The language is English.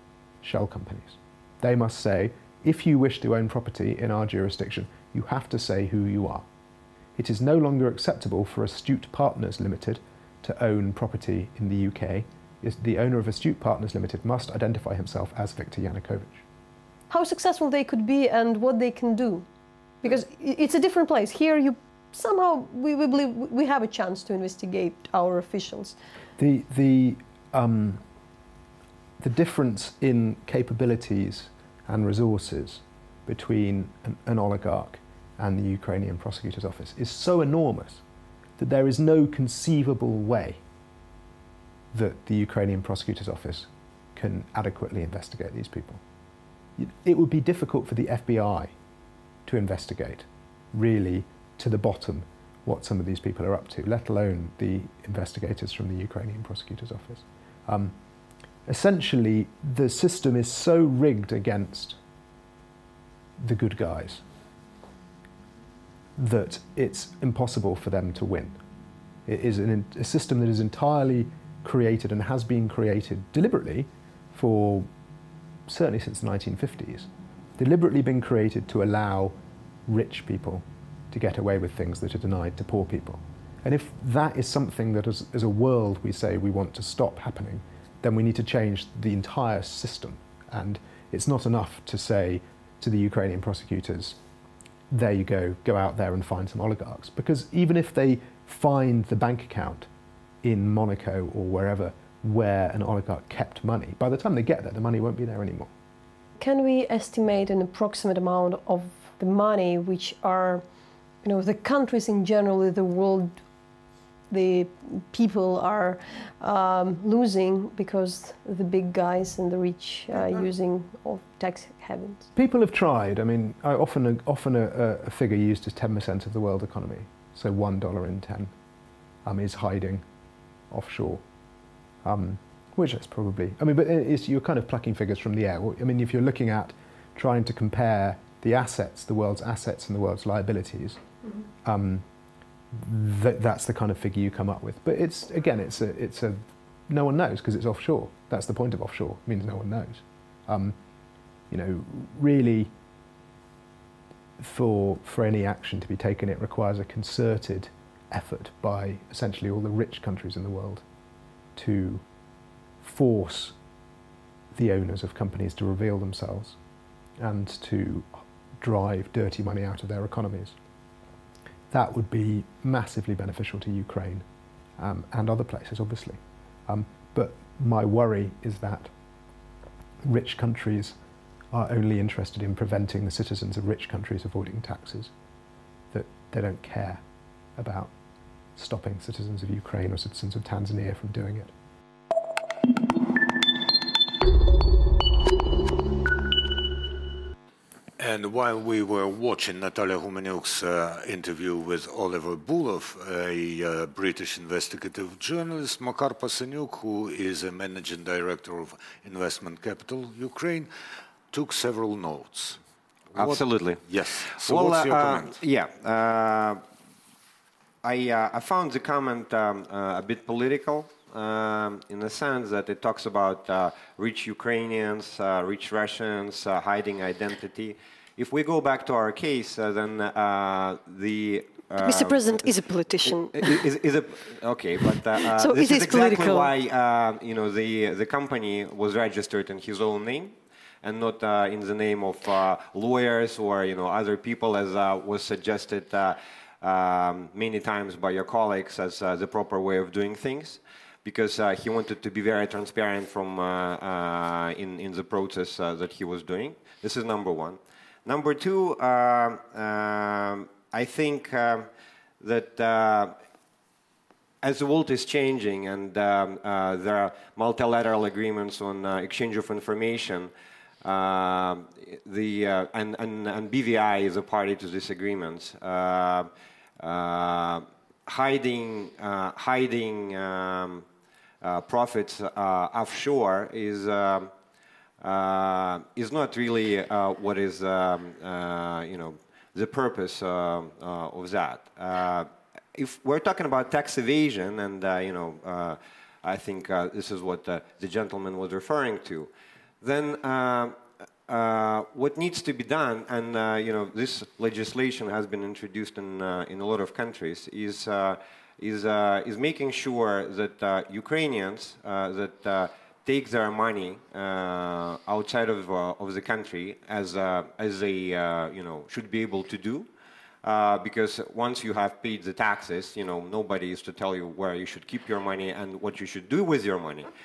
shell companies. They must say, if you wish to own property in our jurisdiction, you have to say who you are. It is no longer acceptable for Astute Partners Limited to own property in the UK. The owner of Astute Partners Limited must identify himself as Viktor Yanukovych. How successful they could be and what they can do. Because it's a different place. Here, you somehow we, we believe we have a chance to investigate our officials. The the um, the difference in capabilities and resources between an, an, oligarch and the Ukrainian prosecutor's office is so enormous that there is no conceivable way that the Ukrainian prosecutor's office can adequately investigate these people. It would be difficult for the FBI to investigate really to the bottom what some of these people are up to, let alone the investigators from the Ukrainian prosecutor's office. Um, essentially the system is so rigged against the good guys that it's impossible for them to win. It is an, a system that is entirely created and has been created deliberately for certainly since the 1950s, deliberately been created to allow rich people to get away with things that are denied to poor people. And if that is something that as, as a world we say we want to stop happening, then we need to change the entire system. And it's not enough to say to the Ukrainian prosecutors, there you go, go out there and find some oligarchs. Because even if they find the bank account in Monaco or wherever where an oligarch kept money, by the time they get there, the money won't be there anymore. Can we estimate an approximate amount of the money which are, you know, the countries in general, the world, the people are um, losing because the big guys and the rich are using of tax havens? People have tried. I mean, I often often a, a figure used is 10% of the world economy. So one dollar in 10 um, is hiding offshore. Um, which is probably, I mean, but it's, you're kind of plucking figures from the air. I mean, if you're looking at trying to compare the assets, the world's assets and the world's liabilities, mm-hmm. um, th- that's the kind of figure you come up with. But it's, again, it's a, it's a, no one knows because it's offshore. That's the point of offshore, it means no one knows. Um, you know, really, for, for any action to be taken, it requires a concerted effort by essentially all the rich countries in the world to force the owners of companies to reveal themselves and to drive dirty money out of their economies. That would be massively beneficial to Ukraine um, and other places, obviously. Um, but my worry is that rich countries are only interested in preventing the citizens of rich countries avoiding taxes, that they don't care about stopping citizens of Ukraine or citizens of Tanzania from doing it. And while we were watching Natalia Humeniuk's uh, interview with Oliver Bullough, a uh, British investigative journalist, Makar Paseniuk, who is a managing director of Investment Capital Ukraine, took several notes. Absolutely. What, yes. So well, what's your uh, comment? Yeah. Uh, I, uh, I found the comment um, uh, a bit political. Um, in the sense that it talks about uh, rich Ukrainians, uh, rich Russians, uh, hiding identity. If we go back to our case, then the Mr. President is a politician. Is, is a, okay, but uh, so this it is, is exactly political. why uh, you know the the company was registered in his own name and not uh, in the name of lawyers or you know other people, as was suggested um, many times by your colleagues as the proper way of doing things because uh, he wanted to be very transparent from uh, uh, in in the process that he was doing. This is number one. Number two, um, I think that as the world is changing and um, uh, there are multilateral agreements on uh, exchange of information, uh, the and, and, and, BVI is a party to these agreements. hiding, hiding um, uh, profits uh, offshore is um, uh, is not really what is um, you know the purpose of that. if we're talking about tax evasion, and you know, I think this is what the gentleman was referring to, then. Uh, what needs to be done, and uh, you know, this legislation has been introduced in uh, in a lot of countries, is is, uh, is making sure that uh, Ukrainians uh, that take their money outside of, of the country as, as they you know, should be able to do. Uh, because once you have paid the taxes, you know, nobody is to tell you where you should keep your money and what you should do with your money.